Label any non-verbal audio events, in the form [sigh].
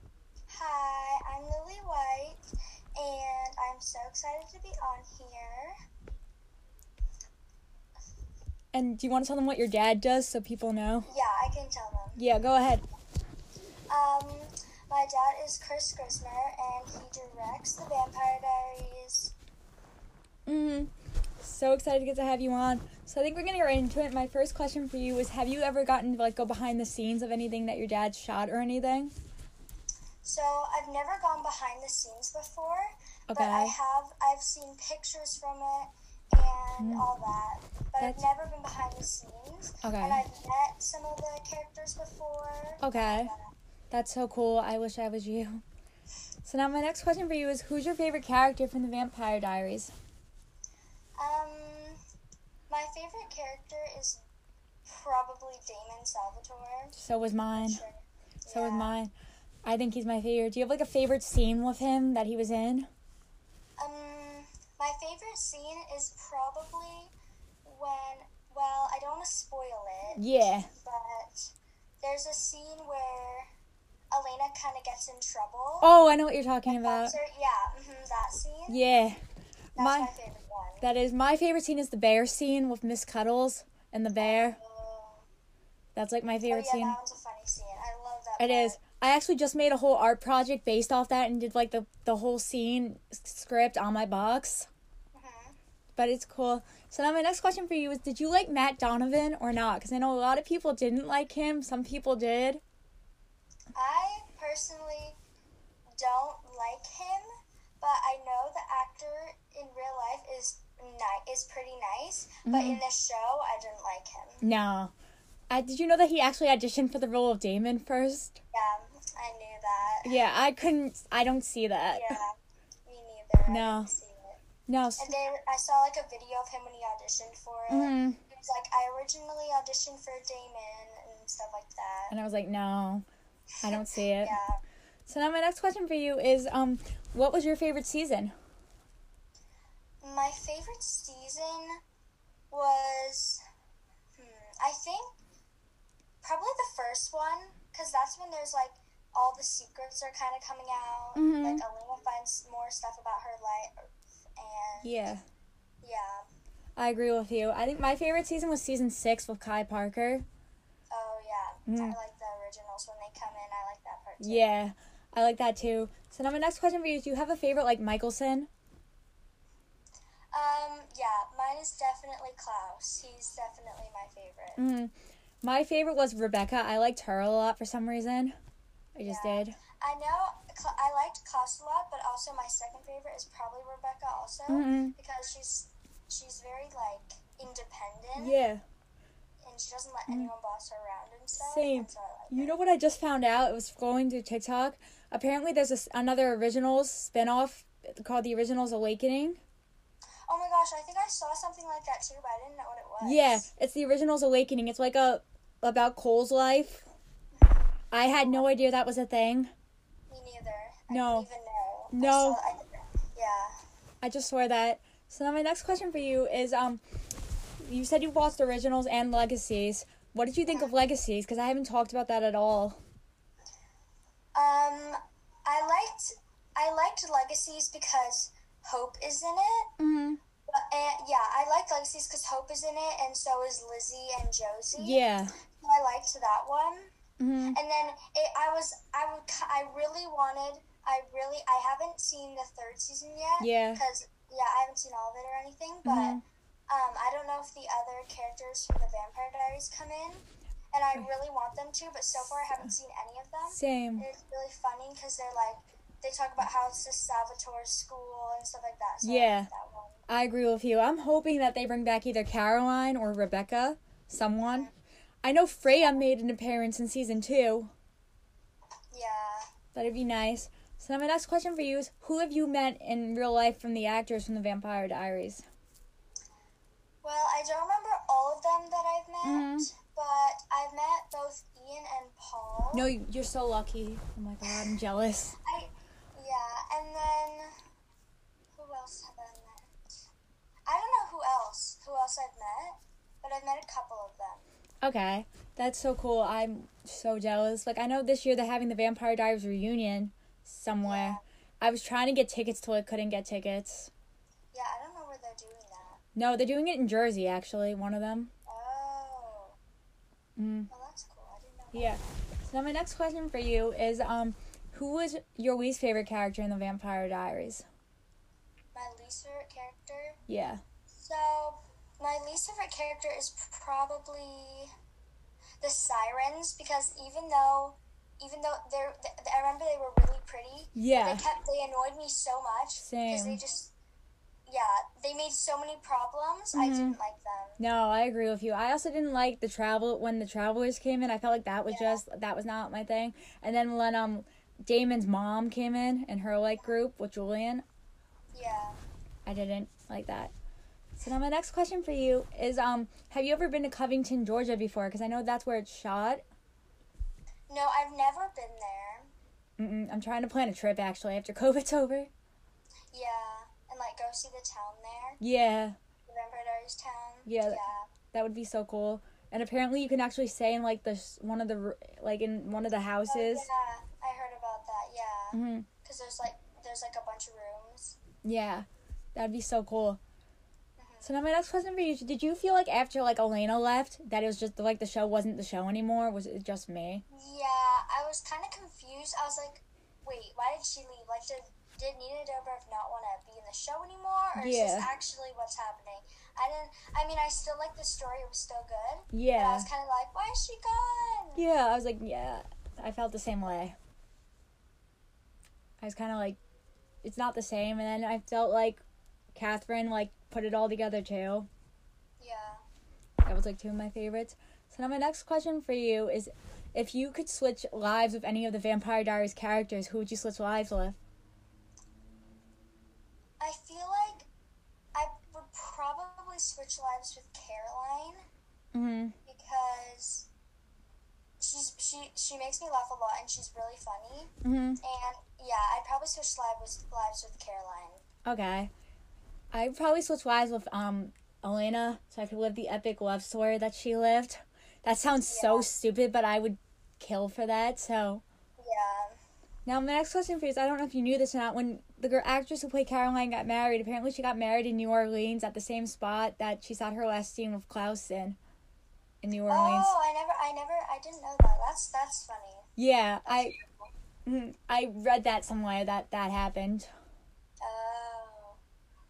Hi, I'm Lily White, and I'm so excited to be on here. And do you want to tell them what your dad does so people know? Yeah, I can tell them. Yeah, go ahead. Um, my dad is Chris Grismer, and he directs The Vampire Diaries. Mm-hmm. So excited to get to have you on. So I think we're gonna get right into it. My first question for you is: Have you ever gotten to like go behind the scenes of anything that your dad shot or anything? So I've never gone behind the scenes before, but Oh, I Okay. have. I've seen pictures from it and all that, but Hmm. That's- I've never been behind the scenes. Okay. And I've met some of the characters before. Okay. That's so cool. I wish I was you. So now my next question for you is: Who's your favorite character from the Vampire Diaries? Um, my favorite character is probably Damon Salvatore. So was mine. Sure. So was Yeah. mine. I think he's my favorite. Do you have like a favorite scene with him that he was in? Um, my favorite scene is probably when. Well, I don't want to spoil it. Yeah. But there's a scene where Elena kind of gets in trouble. Oh, I know what you're talking about. Concert- yeah, hmm that scene. Yeah. That's my, My favorite one. that is my favorite scene is the bear scene with Miss Cuddles and the bear. Oh, That's like my oh, favorite yeah, scene. that one's a funny scene. I love that. It is. I actually just made a whole art project based off that and did like the the whole scene s- script on my box. hmm But it's cool. So now my next question for you is: Did you like Matt Donovan or not? Because I know a lot of people didn't like him. Some people did. I personally don't like him, but I know the actor in real life is ni- is pretty nice. But Mm-hmm. in the show, I didn't like him. No. I, did you know that he actually auditioned for the role of Damon first? Yeah, I knew that. Yeah, I couldn't. I don't see that. Yeah, me neither. I No. didn't see it. No. s- And then I saw like a video of him when he auditioned for it. Mhm. He was like, I originally auditioned for Damon and stuff like that. And I was like, no, I don't see it. [laughs] Yeah. So now my next question for you is: Um, what was your favorite season? My favorite season was, hmm, I think, probably the first one, because that's when there's like all the secrets are kind of coming out. Mhm. Like Elena finds more stuff about her life, and Yeah. yeah. I agree with you. I think my favorite season was season six with Kai Parker. Oh yeah, I Mm. like the originals when they come in. I like that part. Too. Yeah, I like that too. So now my next question for you: Do you have a favorite like Michelson? Um. Yeah, mine is definitely Klaus. He's definitely my favorite. Mm. My favorite was Rebecca. I liked her a lot for some reason. I just Yeah. did. I know Cla I liked Klaus a lot, but also my second favorite is probably Rebecca also Mhm. because she's she's very like independent Yeah. and she doesn't let anyone boss her around and stuff. Same. and so I like You her. know what I just found out? It was going to TikTok. Apparently, there's a s another Originals spinoff called The Originals Awakening. Oh my gosh, I think I saw something like that too, but I didn't know what it was. Yeah, it's The Originals Awakening. It's like a about Cole's life. I had no idea that was a thing. Me neither. No. I didn't even know. I No. saw- I- yeah. I just swear that. So now my next question for you is um you said you watched originals and legacies. What did you think of legacies? Because I haven't talked about that at all. Um, I liked I liked Legacies because Hope is in it. Mm-hmm. But, and, yeah, I liked Legacies because Hope is in it, and so is Lizzie and Josie. Yeah. So I liked that one. Mm-hmm. And then it, I was I would ki- I really wanted I really I haven't seen the third season yet. Yeah. Because yeah, I haven't seen all of it or anything, but Mhm. um, I don't know if the other characters from the Vampire Diaries come in, and I really want them to, but so far I haven't seen any of them. Same. And it's really funny because they're like they talk about how it's the Salvatore's school and stuff like that. So I Yeah. like that one. I agree with you. I'm hoping that they bring back either Caroline or Rebecca, someone. I know Freya made an appearance in season two. Yeah. That'd be nice. So now my next question for you is who have you met in real life from the actors from the Vampire Diaries? Well, I don't remember all of them that I've Mm-hmm. met, but I've met both Ian and Paul. No, you- you're so lucky. Oh my god, I'm jealous. I, yeah, and then who else have I met? I don't know who else, who else I've met, but I've met a couple of them. Okay. That's so cool. I'm so jealous. Like I know this year they're having the Vampire Diaries reunion somewhere. I was trying to get tickets till I couldn't get tickets. Yeah, I don't know where they're doing that. No, they're doing it in Jersey actually, one of them. Oh, Mm. well, that's cool. I didn't know. that. Yeah. So now my next question for you is um who was your least favorite character in the Vampire Diaries? My least favorite character. Yeah. So, my least favorite character is probably the sirens because even though, even though they're, th- I remember they were really pretty. Yeah. They kept they annoyed me so much because Same. they just, yeah, they made so many problems. I Mm-hmm. didn't like them. No, I agree with you. I also didn't like the travel when the travelers came in. I felt like that was Yeah. just that was not my thing. And then when um Damon's mom came in and her like group with Julian, Yeah. I didn't like that. So now my next question for you is um have you ever been to Covington, Georgia before? Because I know that's where it's shot. No, I've never been there. Mm-mm, I'm trying to plan a trip actually after [laughs] COVID's over. Yeah, and like go see the town there. Yeah, Remember Vampire town. Yeah. Yeah. that would be so cool. And apparently you can actually stay in like this one of the r- like in one of the Oh, houses. yeah, I heard about that. Yeah, Mhm. because there's like there's like a bunch of rooms. Yeah, that'd be so cool. So now my next question for you: Did you feel like after like Elena left that it was just like the show wasn't the show anymore? Was it just me? Yeah, I was kind of confused. I was like, wait, why did she leave? Like, did, did Nina Dobrev not want to be in the show anymore? Or is Yeah. this actually what's happening? I didn't, I mean, I still like the story. It was still good. But I Yeah, was kind of like, why is she gone? yeah. I was like, yeah, I felt the same way. I was kind of like, it's not the same, and then I felt like Catherine like put it all together too. Yeah. That was like two of my favorites. So now my next question for you is: If you could switch lives with any of the Vampire Diaries characters, who would you switch lives with? I feel like I would probably switch lives with Caroline. Mm-hmm. because she's she she makes me laugh a lot and she's really funny. Mm-hmm. And yeah, I'd probably switch lives lives with Caroline. Okay. I would probably switch lives with um Elena so I could live the epic love story that she lived. That sounds so Yeah. stupid, but I would kill for that. So Yeah. now my next question for you is I don't know if you knew this or not. When the girl actress who played Caroline got married, apparently she got married in New Orleans at the same spot that she shot her last scene with Klaus in in New Orleans. Oh, I never I never I didn't know that. That's that's funny. Yeah, I mm, I read that somewhere that that happened. Oh.